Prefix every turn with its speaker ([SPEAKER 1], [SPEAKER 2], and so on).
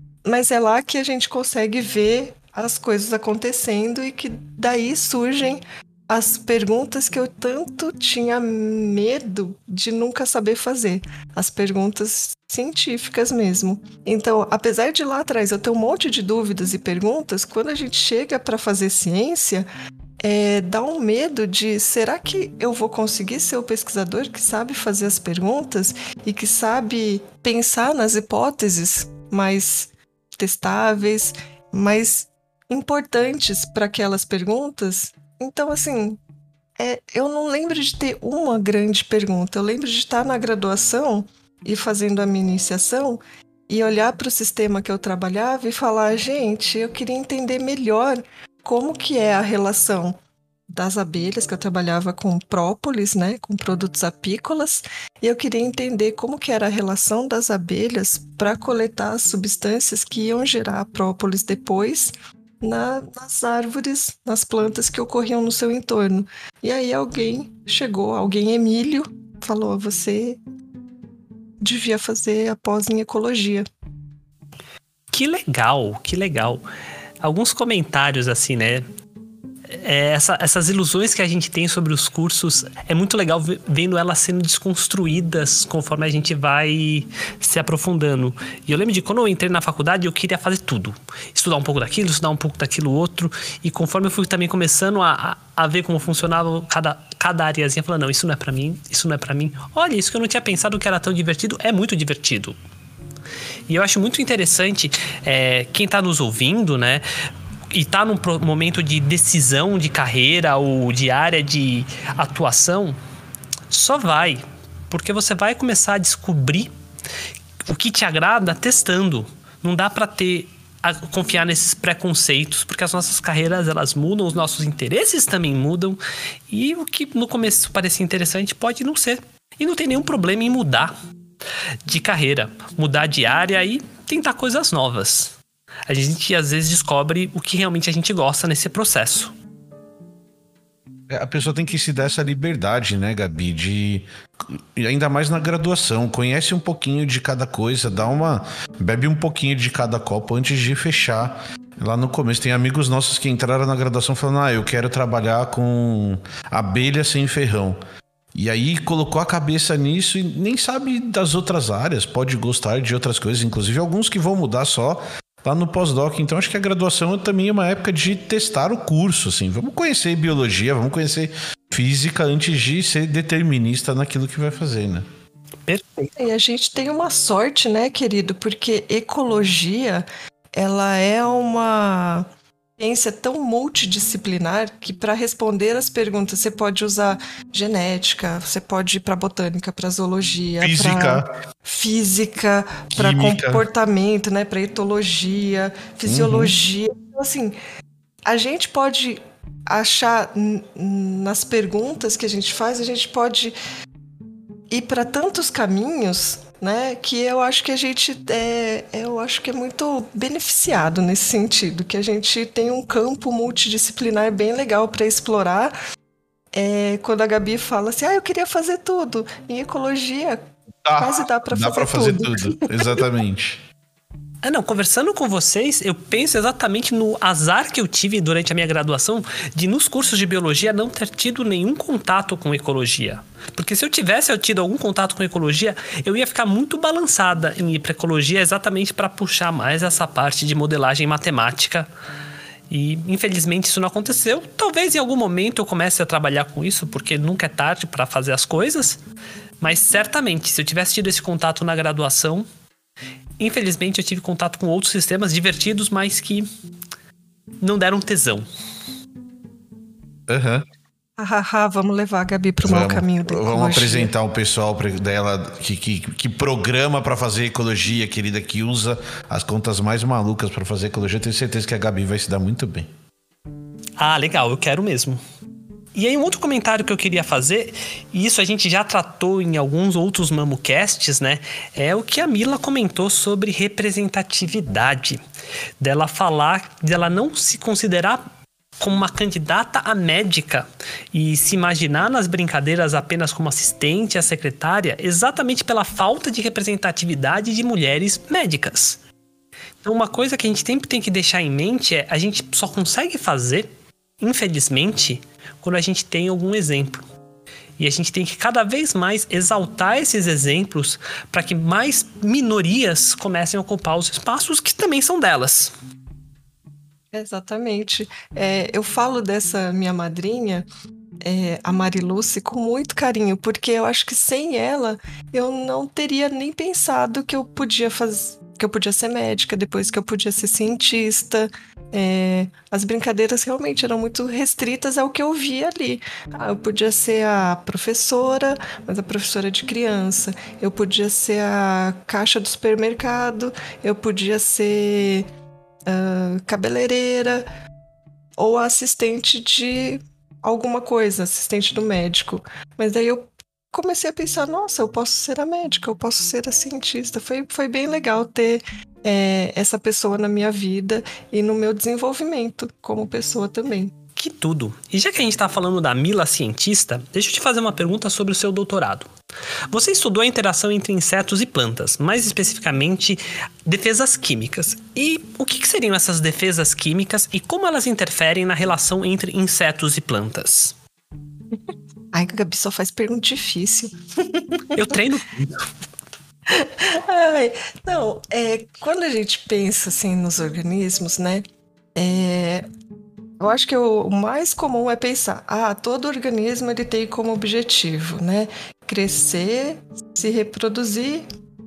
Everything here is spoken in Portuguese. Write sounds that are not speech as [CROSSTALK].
[SPEAKER 1] Mas é lá que a gente consegue ver as coisas acontecendo e que daí surgem as perguntas que eu tanto tinha medo de nunca saber fazer, as perguntas científicas mesmo. Então, apesar de lá atrás eu ter um monte de dúvidas e perguntas, quando a gente chega para fazer ciência, é, dá um medo de será que eu vou conseguir ser o pesquisador que sabe fazer as perguntas e que sabe pensar nas hipóteses mais testáveis, mais importantes para aquelas perguntas então, assim, é, eu não lembro de ter uma grande pergunta. Eu lembro de estar na graduação e fazendo a minha iniciação e olhar para o sistema que eu trabalhava e falar, gente, eu queria entender melhor como que é a relação das abelhas, que eu trabalhava com própolis, né, com produtos apícolas, e eu queria entender como que era a relação das abelhas para coletar as substâncias que iam gerar própolis depois na, nas árvores, nas plantas que ocorriam no seu entorno. E aí alguém chegou, alguém Emílio, falou: você devia fazer a pós em ecologia.
[SPEAKER 2] Que legal, que legal. Alguns comentários assim, né? É, essa, essas ilusões que a gente tem sobre os cursos é muito legal vendo elas sendo desconstruídas conforme a gente vai se aprofundando. E eu lembro de quando eu entrei na faculdade, eu queria fazer tudo. Estudar um pouco daquilo, estudar um pouco daquilo outro. E conforme eu fui também começando a, a, ver como funcionava cada, cada areazinha, falando, não, isso não é para mim, isso não é para mim. Olha, isso que eu não tinha pensado que era tão divertido, é muito divertido. E eu acho muito interessante é, quem está nos ouvindo, né? E está num momento de decisão de carreira ou de área de atuação, só vai, porque você vai começar a descobrir o que te agrada testando. Não dá para ter confiar nesses preconceitos, porque as nossas carreiras elas mudam, os nossos interesses também mudam, e o que no começo parecia interessante pode não ser. E não tem nenhum problema em mudar de carreira, mudar de área e tentar coisas novas a gente às vezes descobre o que realmente a gente gosta nesse processo.
[SPEAKER 3] É, a pessoa tem que se dar essa liberdade, né, Gabi? De. Ainda mais na graduação. Conhece um pouquinho de cada coisa, dá uma. Bebe um pouquinho de cada copo antes de fechar. Lá no começo, tem amigos nossos que entraram na graduação falando: Ah, eu quero trabalhar com abelha sem ferrão. E aí colocou a cabeça nisso e nem sabe das outras áreas, pode gostar de outras coisas, inclusive alguns que vão mudar só lá no pós-doc. Então acho que a graduação também é uma época de testar o curso, assim. Vamos conhecer biologia, vamos conhecer física antes de ser determinista naquilo que vai fazer, né?
[SPEAKER 1] Perfeito. E a gente tem uma sorte, né, querido? Porque ecologia, ela é uma ciência tão multidisciplinar que para responder as perguntas você pode usar genética, você pode ir para botânica, para zoologia,
[SPEAKER 3] física,
[SPEAKER 1] física, para comportamento, né, para etologia, fisiologia. Uhum. Então, assim, a gente pode achar nas perguntas que a gente faz, a gente pode ir para tantos caminhos né? Que eu acho que a gente é, eu acho que é muito beneficiado nesse sentido, que a gente tem um campo multidisciplinar bem legal para explorar. É, quando a Gabi fala assim, ah, eu queria fazer tudo em ecologia, ah, quase dá para fazer, fazer tudo.
[SPEAKER 3] tudo. Exatamente. [LAUGHS]
[SPEAKER 2] Ah, não, conversando com vocês, eu penso exatamente no azar que eu tive durante a minha graduação de, nos cursos de biologia, não ter tido nenhum contato com ecologia. Porque se eu tivesse eu tido algum contato com ecologia, eu ia ficar muito balançada em ir para ecologia exatamente para puxar mais essa parte de modelagem matemática. E infelizmente isso não aconteceu. Talvez em algum momento eu comece a trabalhar com isso, porque nunca é tarde para fazer as coisas. Mas certamente, se eu tivesse tido esse contato na graduação, Infelizmente, eu tive contato com outros sistemas divertidos, mas que não deram tesão.
[SPEAKER 3] Aham. Uhum.
[SPEAKER 1] Ah, vamos levar a Gabi para o mau caminho da
[SPEAKER 3] Vamos apresentar o pessoal dela que, que, que programa para fazer ecologia, querida, que usa as contas mais malucas para fazer ecologia. tenho certeza que a Gabi vai se dar muito bem.
[SPEAKER 2] Ah, legal, eu quero mesmo. E aí, um outro comentário que eu queria fazer, e isso a gente já tratou em alguns outros MamoCasts, né? É o que a Mila comentou sobre representatividade. Dela falar, dela não se considerar como uma candidata a médica e se imaginar nas brincadeiras apenas como assistente à secretária, exatamente pela falta de representatividade de mulheres médicas. Então, uma coisa que a gente sempre tem que deixar em mente é a gente só consegue fazer, infelizmente, quando a gente tem algum exemplo. E a gente tem que cada vez mais exaltar esses exemplos para que mais minorias comecem a ocupar os espaços que também são delas.
[SPEAKER 1] Exatamente. É, eu falo dessa minha madrinha, é, a Mariluce, com muito carinho, porque eu acho que sem ela eu não teria nem pensado que eu podia fazer, que eu podia ser médica, depois que eu podia ser cientista, É, as brincadeiras realmente eram muito restritas ao que eu via ali. Ah, eu podia ser a professora, mas a professora de criança. Eu podia ser a caixa do supermercado. Eu podia ser uh, cabeleireira ou assistente de alguma coisa, assistente do médico. Mas daí eu comecei a pensar, nossa, eu posso ser a médica, eu posso ser a cientista. Foi, foi bem legal ter é, essa pessoa na minha vida e no meu desenvolvimento como pessoa também.
[SPEAKER 2] Que tudo! E já que a gente está falando da Mila cientista, deixa eu te fazer uma pergunta sobre o seu doutorado. Você estudou a interação entre insetos e plantas, mais especificamente defesas químicas. E o que, que seriam essas defesas químicas e como elas interferem na relação entre insetos e plantas? [LAUGHS]
[SPEAKER 1] Ai, a Gabi só faz pergunta difícil.
[SPEAKER 2] Eu treino.
[SPEAKER 1] Ai, não, é, quando a gente pensa assim nos organismos, né? É, eu acho que o mais comum é pensar, ah, todo organismo ele tem como objetivo, né? Crescer, se reproduzir.